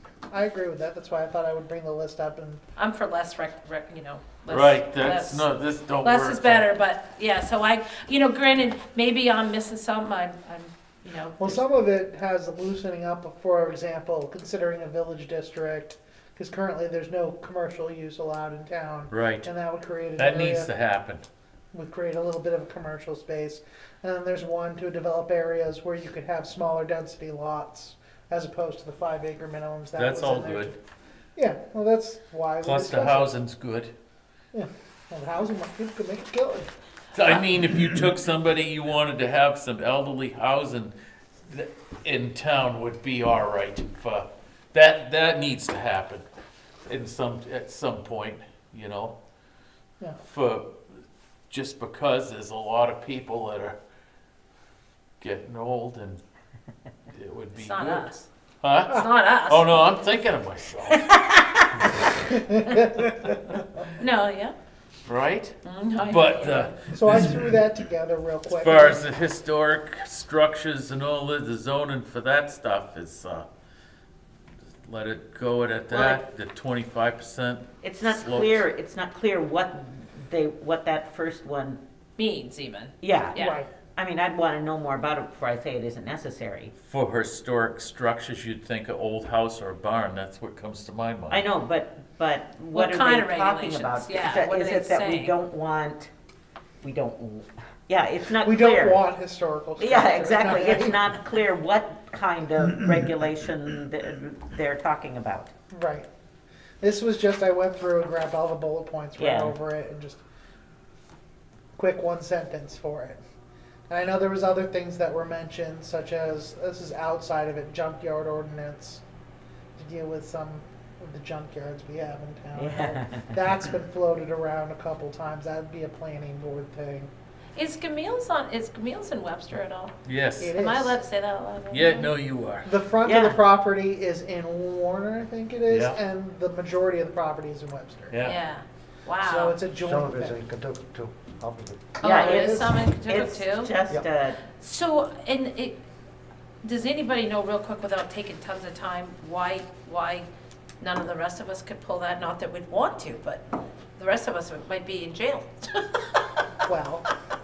I agree with that. That's why I thought I would bring the list up and I'm for less rec, rec, you know, less. Right, that's less- no, this don't work. Less is better, but, yeah, so I, you know, granted, maybe I'm missing some, I'm, I'm, you know. Well, some of it has loosening up, for example, considering a village district, because currently there's no commercial use allowed in town. Right, And that would create an that needs to area, happen. would create a little bit of a commercial space. And then there's one to develop areas where you could have smaller density lots as opposed to the five acre minimums that was That's all in there. good. Yeah, well, that's why. we Cluster discussed it. housing's good. Well, the housing market could make a killing. I mean, if you took somebody you wanted to have some elderly housing th- in town would be all right. for- That, that needs to happen in some, at some point, you know? Yeah. For, just because there's a lot of people that are getting old and it would be It's not good. us, Huh? it's not us. Oh, no, I'm thinking of myself, No, yeah, right? Mm, I- But uh, the, So I threw that together real As quick. far as the historic structures and all that, the zoning for that stuff is, uh, let it go at that, the twenty-five percent. It's not Slopes. clear, it's not clear what they, what that first one, Means even, yeah. Yeah. Right. I mean, I'd want to know more about it before I say it isn't necessary. For historic structures, you'd think an old house or a barn, that's what comes to my I mind. know, but, but what What are kind of they talking about? regulations? Yeah, Is that- what are is they it that we saying? don't want, we don't, w- yeah, it's not We clear. don't want historical. Yeah, structures, exactly. not- It's not clear what kind of regulation th- they're talking about. Right. This was just, I went through and grabbed all the bullet points, ran Yeah. over it, and just quick one sentence for it. And I know there was other things that were mentioned, such as, this is outside of it, junkyard ordinance, to deal with some of the junkyards we have in town. Yeah. That's been floated around a couple times, that'd be a planning board thing. is Camille's on, is Camille's in Webster at all? Yes, It Am I is. allowed to say that out loud? yeah, no, you are. The front of the Yeah. property is in Warner, I think it is, Yeah. and the majority of the property is in Webster. Yeah, Yeah, So wow. it's a joint some of it's venture. in Kentucky too, half of it. Oh, Yeah, there's it's- some in Kentucky It's too? just Yep. a, So, and it, does anybody know real quick without taking tons of time, why, why none of the rest of us could pull that? Not that we'd want to, but the rest of us would- might be in jail. Well,